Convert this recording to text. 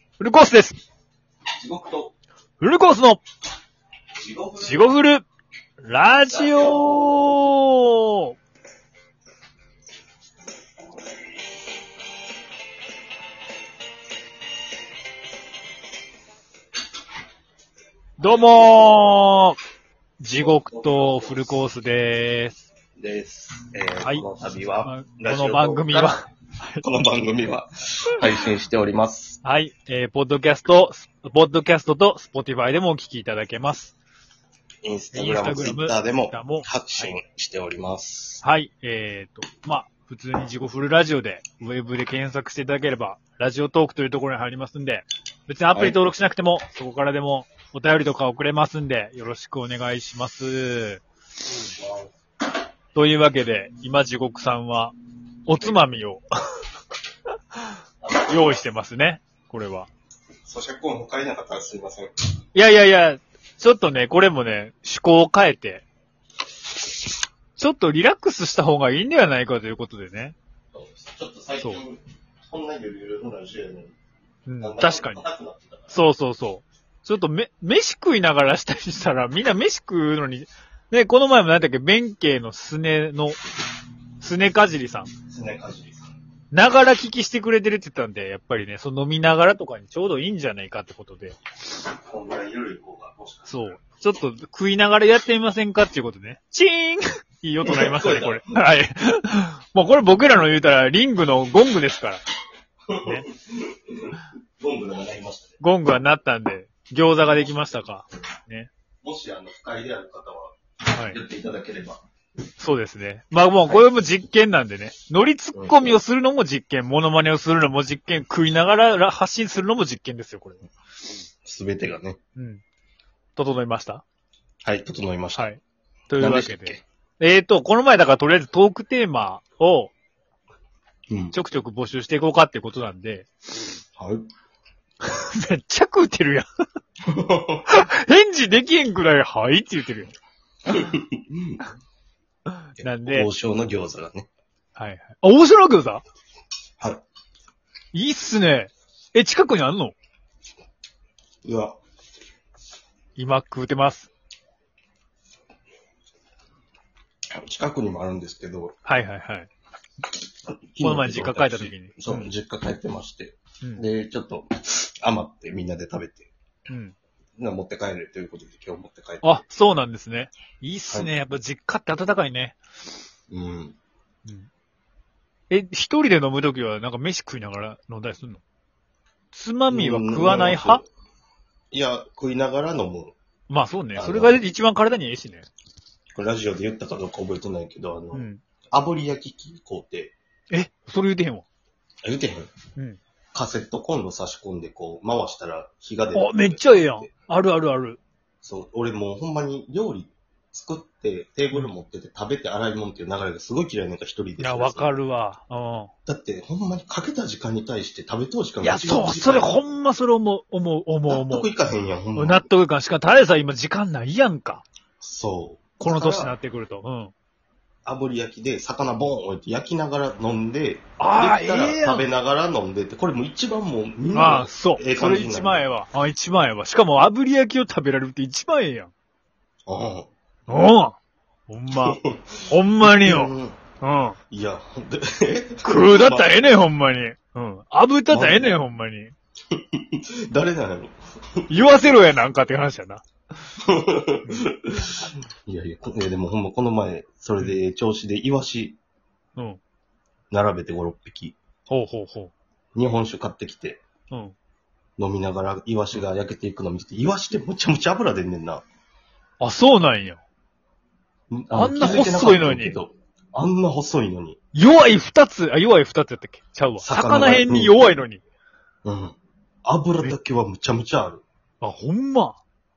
フルコースです。地獄と、フルコースの、地獄ジゴフル、ラジオどうもー地獄とフルコースでーす。です。えーはいこの度まはこ、ラジオの番組からは、 この番組は、配信しております。はい、えー、ポッドキャスト、スポッドキャストとスポティファイでもお聞きいただけます。インスタグラインム、スタツイグラムッターでも Twitter も発信しております。はい、えー、と、まあ、普通に自己フルラジオで、ウェブで検索していただければ、ラジオトークというところに入りますんで、別にアプリ登録しなくても、そこからでもお便りとか送れますんで、よろしくお願いします。というわけで、今地獄さんは、おつまみを、用意してますね、これは。咀嚼音も借りなかったらすいません。いやいやいや、ちょっとね、これもね、趣向を変えて、ちょっとリラックスした方がいいんではないかということでね。ちょっと最そ近、そんなゆるゆるのラジオやのにうんだんだん確かに。硬くなってたからそうそうそう。ちょっとめ、飯食いながらしたりしたら、みんな飯食うのに、ね、この前も何だっけ、弁慶のすねの、すねかじりさん。ですね、かじりさん。ながら聞きしてくれてるって言ったんで、やっぱりね、その飲みながらとかにちょうどいいんじゃないかってことで、こんぐらいゆるい方が、もしかしそう。ちょっと食いながらやってみませんかっていうことね。チーン いい音鳴りましたね、これ。はい。 もうこれ僕らの言うたら、リングのゴングですから。ね、て、ゴングが鳴りましたね。ゴングは鳴ったんで、餃子ができましたか。もし、あの、不快である方は、はいや。っていただければ。そうですね。まあもうこれも実験なんでね。乗りツッコミをするのも実験、モノマネをするのも実験、食いながら発信するのも実験ですよ、これ。すべてがね、うん。整いましたはい、整いました。はい。というわけ何したっで。えーと、この前だからとりあえずトークテーマをけうんち。ょくちょく募集していこうかってことなんで、はい。めっちゃ食うてるや ん。返事できへんくらい、はいって言ってるやん。なんで王将の餃子がね。はいはい。あ、面白いけどさ。はいいっすね。え、近くにあんのい。うわ、今食うてます。近くにもあるんですけど、はいはいはい。この前実家帰った時にそうう、ん実家帰ってまして。うん。で、ちょっと余ってみんなで食べて、うん。な持って帰るということで今日持って帰って。あ、そうなんですね。いいっすね。やっぱ実家って暖かいね。うん。え、一人で飲むときはなんか飯食いながら飲んだりするのつまみは食わない派うんいや、食いながら飲む。まあそうねあ。のそれが一番体にええしね。これラジオで言ったかどうか覚えてないけど、あの、うん。炙り焼き器工程。え、それ言うてへんわ。あ言うてへんうん。カセットコンロ差し込んでこう回したら火が出る。あ、めっちゃええやん。あるあるある。そう、俺もうほんまに料理作って、テーブル持ってて食べて洗い物っていう流れがすごい嫌いなんか一人で。いや、わか。るわ。うだってほんまにかけた時間に対して食べとう時間ん。いや、そう、それほんんまそれ思う、思う、思う、納思得いかへんやん、ほんう。納まに。得感。しかも、ただでさえ今時間ないやんか。そう。この年になだってくると。うん。から炙り焼きで魚ボーン置いて焼きながら飲んで、ああ、えでえきたらやん食。べながら飲んでって、これもう一番もうみんあなあ、、そえう。えそ感れじにな一る番ええわ。あ一番ええわ。しかも炙り焼きを食べられるって一番ええやん。うん。うん。ほん ま。ほんまによ。うんうん。いや、ほんで、 食うだったらええねん、ほんまに。うん。炙ったったらええねん、ほんまに。誰なんやろ言わせろやなんかって話や な。いやいや、こいやでもほんまこの前、それで調子でイワシうん。並べて5、6匹、ほうほうほ日本酒買ってきて、う。うん。飲みながらイワシが焼けていくの見てて、イワシってむちゃむちゃ油出んねんな。あ、そうなんや。あんな気づてかった細いのにけど。あんな細いのに。弱い二つ、あ、弱い二つやったっけちゃうわ。魚魚辺に弱いのに。うん。油だけはむちゃむちゃある。あ、ほんま。